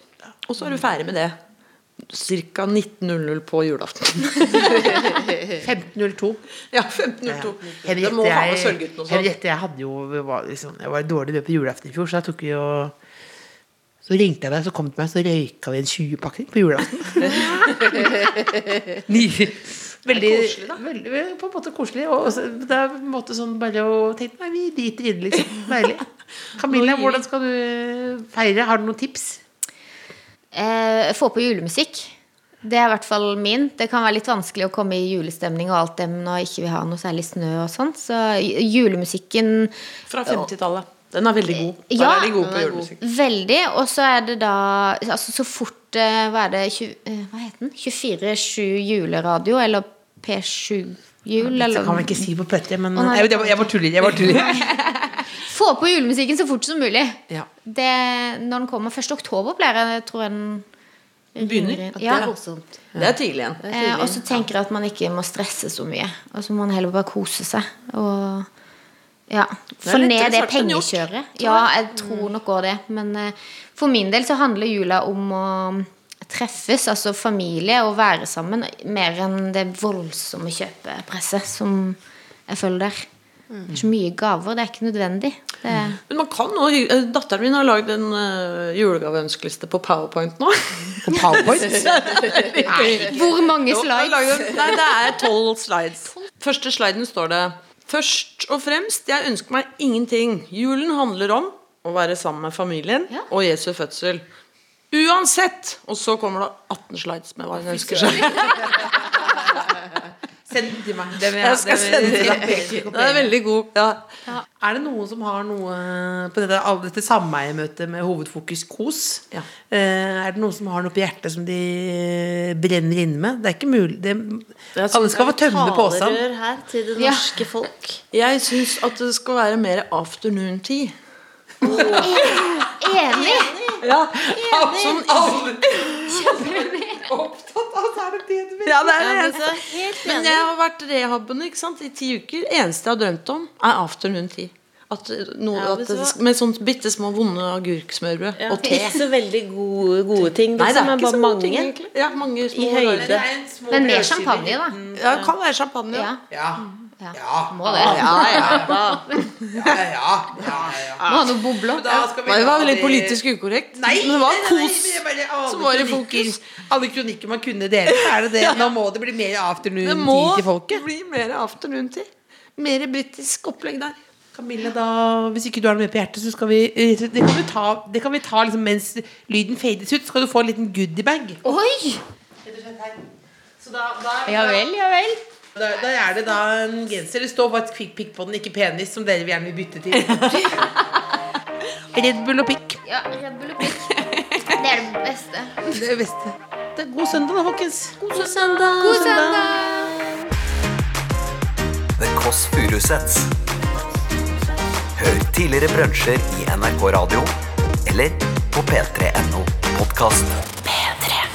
Og så er du ferdig med det. Ca. 19.00 på julaften. 1502. ja, 15.02. Det Henriette, må faen meg jeg- sørge ut noe sånt. Henriette, jeg hadde jo vi var liksom, Jeg var i dårlig løp på julaften i fjor, så jeg tok jo Så ringte jeg deg, så kom du til meg, så røyka vi en 20-pakke på julaften. Nydelig. Veldig, koselig, da. veldig, på en måte koselig. Og også- det er på en måte sånn bare å tenke Nei, vi driter i det, liksom. Deilig. Camilla, Nå gir vi. hvordan skal du feire? Har du noen tips? Eh, få på julemusikk. Det er i hvert fall min. Det kan være litt vanskelig å komme i julestemning og alt det når ikke vi har noe særlig snø og sånn. Så j- julemusikken sånn, Fra 50-tallet. Den er veldig god. Der Ja, er de gode den på er julemusikk. Veldig. Og så er det da altså Så fort eh, Hva er det tju- eh, Hva heter den? 24-7 juleradio, eller P7 jul, Det eller kan vi ikke si på P3, men Å, nei, jeg, jeg, jeg var tuller. Jeg var tuller. Få på julemusikken så fort som mulig. Ja. Det, når den kommer 1. oktober, blir det, tror jeg den Begynner. Ja. Det er voldsomt. Det er tidlig igjen. Eh, og så tenker jeg at man ikke må stresse så mye. Og så må man heller bare kose seg. Og ja, Få lettere ned det sagt enn gjort, Mm. pengekjøret. Ja, jeg tror nok òg det. Men eh, for min del så handler jula om å treffes, altså familie, og være sammen, mer enn det voldsomme kjøpepresset som jeg føler der. Mm. Det er så mye gaver. Det er ikke nødvendig. Det er Men man kan nå, hy- eh, Datteren min har lagd en eh, julegaveønskeliste på Powerpoint nå. På Powerpoint. Hvor mange Jo, jeg slides? lagde- Nei, det er tolv slides. Første sliden står det Først og fremst, jeg ønsker meg ingenting. Julen handler om å være sammen med familien Ja. og Jesu fødsel. Uansett! Og så kommer det 18 slides med hva hun ønsker seg. Send den til meg. Det vil Jeg skal det vil- sende det det vil- Det er veldig god. Ja. Er det noen som har noe på dette, alle dette sameiemøtet med hovedfokus kos? Ja. Eh, Er det noen som har noe på hjertet som de brenner inne med? Det er ikke mulig det, Jeg synes Alle skal få tømme posen. Altså, Talerør her til det Ja. norske folk. Jeg syns at det skal være mer afternoon-tid. Enig! Ja. Sånn, ja, det er det eneste. Men jeg har vært rehaben ikke sant? i ti uker. Eneste jeg har drømt om, er afternoon tea. At eh, noe, Ja, at, vet du det- hva? med sånne bitte små vonde agurksmørbrød Ja. og te. Ikke så veldig gode, gode ting. Nei, det som er ikke så bare mange. mange. egentlig. Ja, mange små I høyde. rare- Det Men mer champagne, da. Ja, det kan være champagne. Ja. Ja. Ja. Ja. Ja. Må det. Ja, ja, da. Ja, ja, ja, ja. Må ha noe bobler. Da skal vi Nei, Det var ha litt de- politisk ukorrekt. Nei, men det var nei, nei, nei, kos. det er bare alle som var i kronikker- fokus. Alle kronikker man kunne dele, så er det det. Nå må det bli mer Det må afternoon-tid til folket. bli mer afternoon tea. Mer britisk opplegg der. Camilla, da, hvis ikke du har noe mer på hjertet, så skal vi eh, Det kan, du ta, det kan vi ta liksom, mens lyden fades ut. Så skal du få en liten goodiebag. Oi! Så da, da, Ja vel, ja vel. da, da er det da en genser. Det står faktisk pikk, pikk på den, ikke penis, som dere gjerne vil bytte til. Red Bull og pikk. Ja, Red Bull og prikk. Det er det beste. Det er beste. Det er god søndag, da, folkens. God søndag! God søndag! The Kåss Furuseths. Hør tidligere brunsjer i NRK Radio eller på p3.no podkast.